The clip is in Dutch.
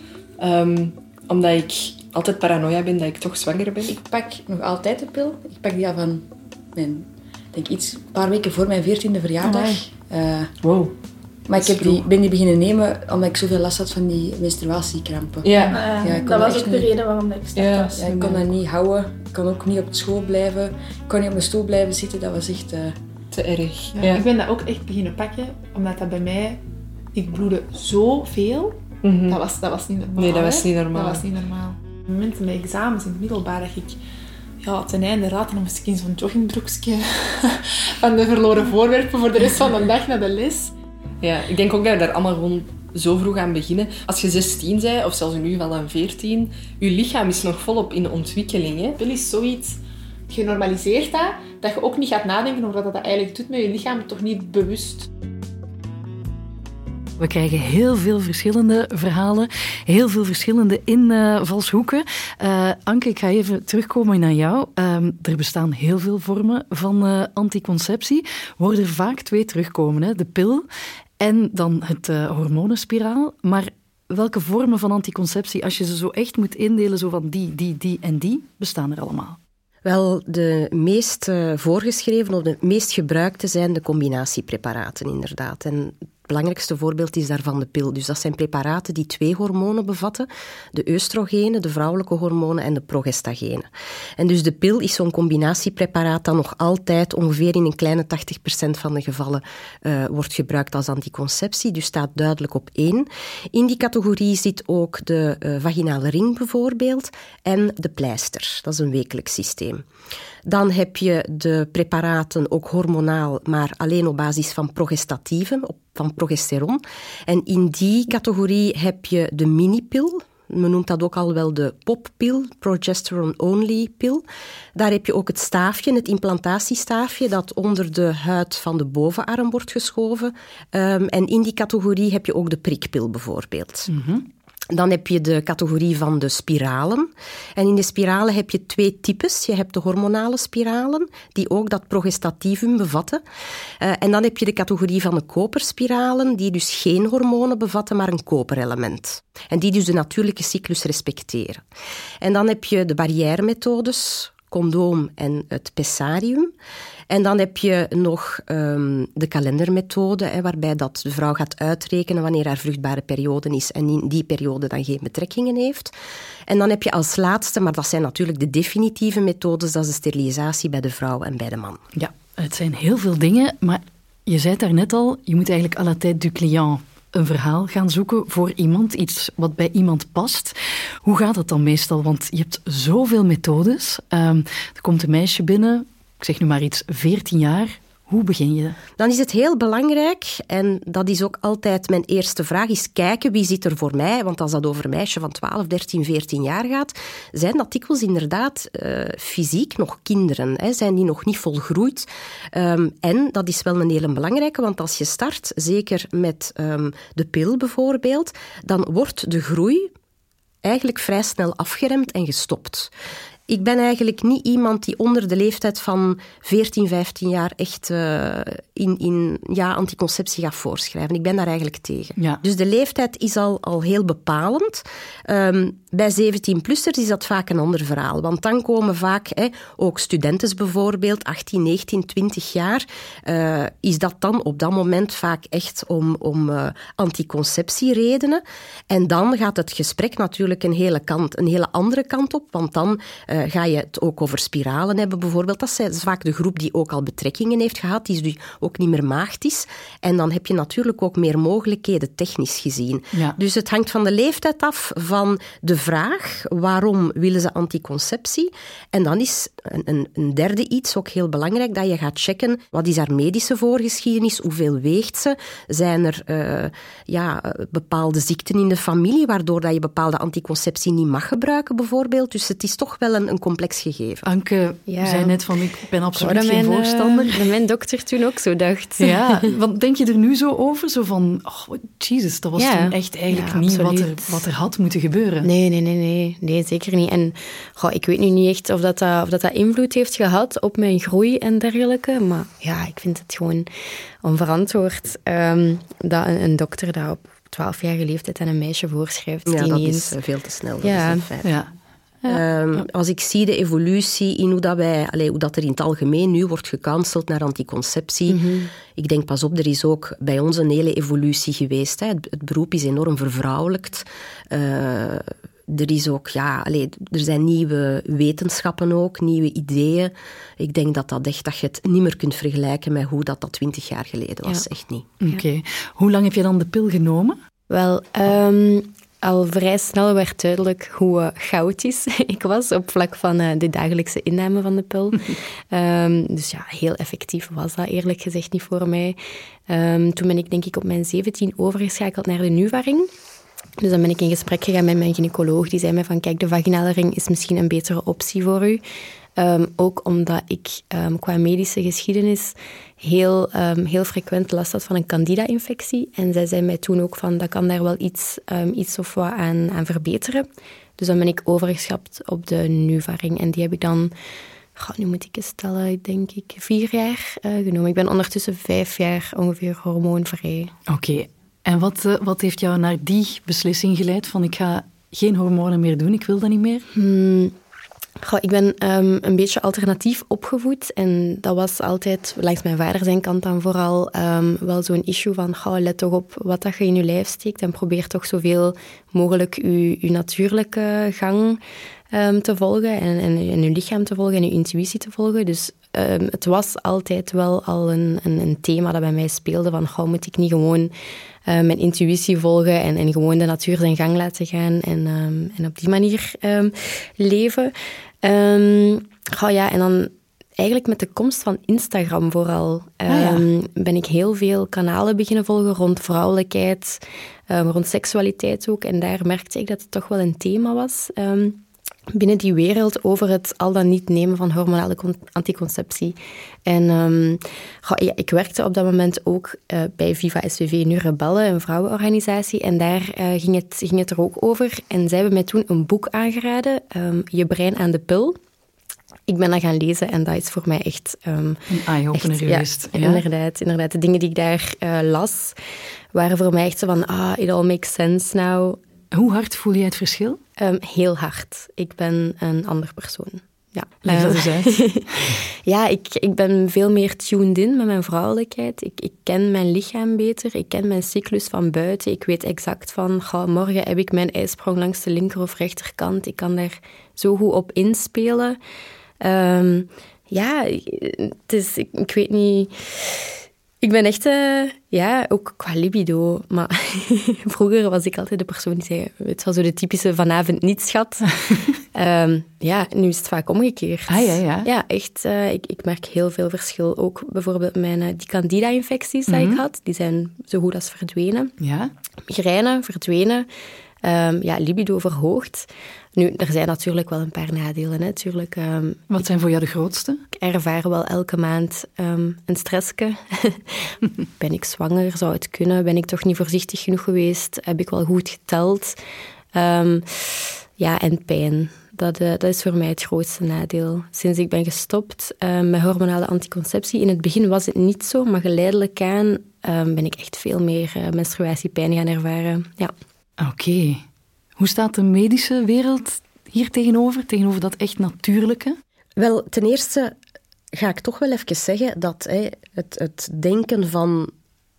Um, omdat ik altijd paranoia ben dat ik toch zwanger ben. Ik pak nog altijd de pil. Ik pak die al van mijn, denk iets, een paar weken voor mijn 14e verjaardag. Uh, wow. Maar ik heb die, ben die beginnen nemen omdat ik zoveel last had van die menstruatiekrampen. Ja, ja dat was ook de reden waarom ik start ja, was. Ja, ik kon dat niet houden. Ik kon ook niet op school blijven. Ik kon niet op mijn stoel blijven zitten. Dat was echt... Uh, te erg. Ja, Ik ben dat ook echt beginnen pakken, omdat dat bij mij... Ik bloedde zoveel. Mm dat, was, dat was niet normaal. Nee, dat was niet normaal. Dat was niet normaal momenten met examens in het middelbaar dat ik ja, ten einde raad dan moest ik in zo'n joggingbroekje van de verloren voorwerpen voor de rest van de dag naar de les. Ja, ik denk ook dat we daar allemaal gewoon zo vroeg aan beginnen. Als je 16 bent, of zelfs nu wel aan 14, je lichaam is nog volop in ontwikkeling. Hè? Pil is zoiets genormaliseerd dat, dat je ook niet gaat nadenken over wat dat eigenlijk doet met je lichaam, toch niet bewust. We krijgen heel veel verschillende verhalen, heel veel verschillende invalshoeken. Uh, Anke, ik ga even terugkomen naar jou. Uh, er bestaan heel veel vormen van uh, anticonceptie. Worden er vaak twee terugkomen, hè? de pil en dan het uh, hormonenspiraal. Maar welke vormen van anticonceptie, als je ze zo echt moet indelen, zo van die, die, die en die, bestaan er allemaal? Wel, de meest voorgeschreven of de meest gebruikte zijn de combinatiepreparaten, inderdaad. En belangrijkste voorbeeld is daarvan de pil. Dus dat zijn preparaten die twee hormonen bevatten. De oestrogenen, de vrouwelijke hormonen en de progestagenen. En dus de pil is zo'n combinatiepreparaat dat nog altijd ongeveer in een kleine 80% van de gevallen uh, wordt gebruikt als anticonceptie. Dus staat duidelijk op één. In die categorie zit ook de uh, vaginale ring bijvoorbeeld en de pleister. Dat is een wekelijks systeem. Dan heb je de preparaten ook hormonaal, maar alleen op basis van progestatieven, van progesteron. En in die categorie heb je de minipil, men noemt dat ook al wel de poppil, progesterone-only pil. Daar heb je ook het staafje, het implantatiestaafje, dat onder de huid van de bovenarm wordt geschoven. Um, en in die categorie heb je ook de prikpil bijvoorbeeld. Mm dan heb je de categorie van de spiralen. En in de spiralen heb je twee types. Je hebt de hormonale spiralen, die ook dat progestativum bevatten. Uh, en dan heb je de categorie van de koperspiralen, die dus geen hormonen bevatten, maar een koperelement. En die dus de natuurlijke cyclus respecteren. En dan heb je de barrièremethodes, condoom en het pessarium. En dan heb je nog um, de kalendermethode, hè, waarbij dat de vrouw gaat uitrekenen wanneer haar vruchtbare periode is en in die periode dan geen betrekkingen heeft. En dan heb je als laatste, maar dat zijn natuurlijk de definitieve methodes, dat is de sterilisatie bij de vrouw en bij de man. Ja, het zijn heel veel dingen, maar je zei het daarnet al, je moet eigenlijk à la tête du client een verhaal gaan zoeken voor iemand, iets wat bij iemand past. Hoe gaat dat dan meestal? Want je hebt zoveel methodes. Um, er komt een meisje binnen, ik zeg nu maar iets, 14 jaar. Hoe begin je? Dan is het heel belangrijk, en dat is ook altijd mijn eerste vraag, is kijken wie zit er voor mij. Want als dat over een meisje van 12, 13, 14 jaar gaat, zijn dat dikwijls inderdaad uh, fysiek nog kinderen. Hè? Zijn die nog niet volgroeid? Um, en dat is wel een hele belangrijke, want als je start, zeker met um, de pil bijvoorbeeld, dan wordt de groei eigenlijk vrij snel afgeremd en gestopt ik ben eigenlijk niet iemand die onder de leeftijd van 14, 15 jaar echt uh, in, in ja, anticonceptie gaat voorschrijven. Ik ben daar eigenlijk tegen. Ja. Dus de leeftijd is al, al heel bepalend. Um, bij 17-plussers is dat vaak een ander verhaal. Want dan komen vaak hè, ook studenten bijvoorbeeld, 18, 19, 20 jaar. Uh, is dat dan op dat moment vaak echt om, om uh, anticonceptieredenen. En dan gaat het gesprek natuurlijk een hele, kant, een hele andere kant op. Want dan uh, ga je het ook over spiralen hebben bijvoorbeeld. Dat is vaak de groep die ook al betrekkingen heeft gehad, die dus ook niet meer maagd is. En dan heb je natuurlijk ook meer mogelijkheden technisch gezien. Ja. Dus het hangt van de leeftijd af van de vraag waarom willen ze anticonceptie. En dan is een, een, een derde iets ook heel belangrijk, dat je gaat checken wat is haar medische voorgeschiedenis, hoeveel weegt ze, zijn er uh, ja, bepaalde ziekten in de familie waardoor dat je bepaalde anticonceptie niet mag gebruiken bijvoorbeeld. Dus het is toch wel een, een complex gegeven. Anke ja. zei net van ik ben absoluut geen mijn, voorstander. Uh, mijn dokter toen ook zo dacht. Ja, want denk je er nu zo over? Zo van, oh, Jesus, dat was ja. toen echt eigenlijk ja, niet wat er, wat er had moeten gebeuren. Nee, nee, nee, nee, nee zeker niet. En goh, ik weet nu niet echt of dat, dat, of dat, dat invloed heeft gehad op mijn groei en dergelijke. Maar ja, ik vind het gewoon onverantwoord um, dat een, een dokter dat op 12-jarige leeftijd aan een meisje voorschrijft. Ja, die dat is veel te snel. Dat ja. is een feit. Ja. Ja. Um, als ik zie de evolutie in hoe dat, wij, allez, hoe dat er in het algemeen nu wordt gecanceld naar anticonceptie. Mm -hmm. Ik denk, pas op, er is ook bij ons een hele evolutie geweest. Hè. Het, het, beroep is enorm vervrouwelijkt. Uh, er is ook, ja, allez, er zijn nieuwe wetenschappen ook, nieuwe ideeën. Ik denk dat dat echt, dat je het niet meer kunt vergelijken met hoe dat, dat twintig jaar geleden was. Ja. Echt niet. Oké. Okay. Hoe lang heb je dan de pil genomen? Wel, um, al vrij snel werd duidelijk hoe uh, chaotisch ik was op vlak van uh, de dagelijkse inname van de pil. um, dus ja, heel effectief was dat eerlijk gezegd niet voor mij. Um, toen ben ik denk ik op mijn 17 overgeschakeld naar de Nuvaring. Dus dan ben ik in gesprek gegaan met mijn gynaecoloog. Die zei mij van, kijk, de vaginale ring is misschien een betere optie voor u. Um, ook omdat ik um, qua medische geschiedenis heel, um, heel frequent last had van een candida-infectie. En zij zei mij toen ook van, dat kan daar wel iets, iets of wat aan, aan verbeteren. Dus dan ben ik overgeschapt op de Nuvaring. En die heb ik dan, goh, nu moet ik eens stellen, denk ik vier jaar uh, genomen. Ik ben ondertussen vijf jaar ongeveer hormoonvrij. Oké. Okay. En wat, uh, wat heeft jou naar die beslissing geleid van ik ga geen hormonen meer doen, ik wil dat niet meer? Hmm. Goh, ik ben um, een beetje alternatief opgevoed en dat was altijd, langs mijn vader zijn kant dan vooral, um, wel zo'n issue van goh, let toch op wat dat je in je lijf steekt en probeer toch zoveel mogelijk je, natuurlijke gang um, te volgen en, en, en, je lichaam te volgen en je intuïtie te volgen. Dus het was altijd wel al een, een, een, thema dat bij mij speelde van goh, moet ik niet gewoon uh, mijn intuïtie volgen en, en gewoon de natuur zijn gang laten gaan en, en op die manier leven. Um, oh ja, en dan eigenlijk met de komst van Instagram vooral Ah, ja. ehm, ben ik heel veel kanalen beginnen volgen rond vrouwelijkheid, ehm, rond seksualiteit ook. En daar merkte ik dat het toch wel een thema was ehm, binnen die wereld over het al dan niet nemen van hormonale con- anticonceptie. En ehm, ja, ik werkte op dat moment ook eh, bij Viva SVV, nu Rebellen, een vrouwenorganisatie. En daar eh, ging, het, ging het er ook over. En zij hebben mij toen een boek aangeraden, ehm, Je brein aan de pil. Ik ben dat gaan lezen en dat is voor mij echt... ehm, Een eye-opener ja, geweest. Ja, Inderdaad, inderdaad. De dingen die ik daar eh, las, waren voor mij echt zo van, ah, it all makes sense now. Hoe hard voel jij het verschil? Ehm, heel hard. Ik ben een ander persoon. Ja. Leg dat Ehm, eens uit. ja, ik, ik ben veel meer tuned in met mijn vrouwelijkheid. Ik, ik ken mijn lichaam beter. Ik ken mijn cyclus van buiten. Ik weet exact van, morgen heb ik mijn ijsprong langs de linker of rechterkant. Ik kan daar zo goed op inspelen. Ehm, ja, het is, ik, ik weet niet... Ik ben echt, eh, ja, ook qua libido. Maar vroeger was ik altijd de persoon die zei, het was zo de typische vanavond niet, schat. Ehm, ja, nu is het vaak omgekeerd. Ah, ja, ja. Ja, echt. eh, ik, ik merk heel veel verschil. Ook bijvoorbeeld mijn, eh, die candida-infecties die Mhm. ik had, die zijn zo goed als verdwenen. Ja? Migraine, verdwenen. Ehm, ja, libido verhoogd. Nu, er zijn natuurlijk wel een paar nadelen. Hè. Natuurlijk, ehm, Wat zijn voor jou de grootste? ik ervaar wel elke maand ehm, een stressje. ben ik zwanger? Zou het kunnen? Ben ik toch niet voorzichtig genoeg geweest? Heb ik wel goed geteld? Ja, en pijn. Dat, eh, dat is voor mij het grootste nadeel. Sinds ik ben gestopt eh, met hormonale anticonceptie, in het begin was het niet zo, maar geleidelijk aan ben ik echt veel meer eh, menstruatiepijn gaan ervaren. Ja. Oké. Hoe staat de medische wereld hier tegenover? Tegenover dat echt natuurlijke? Wel, ten eerste ga ik toch wel even zeggen dat hè, het, het denken van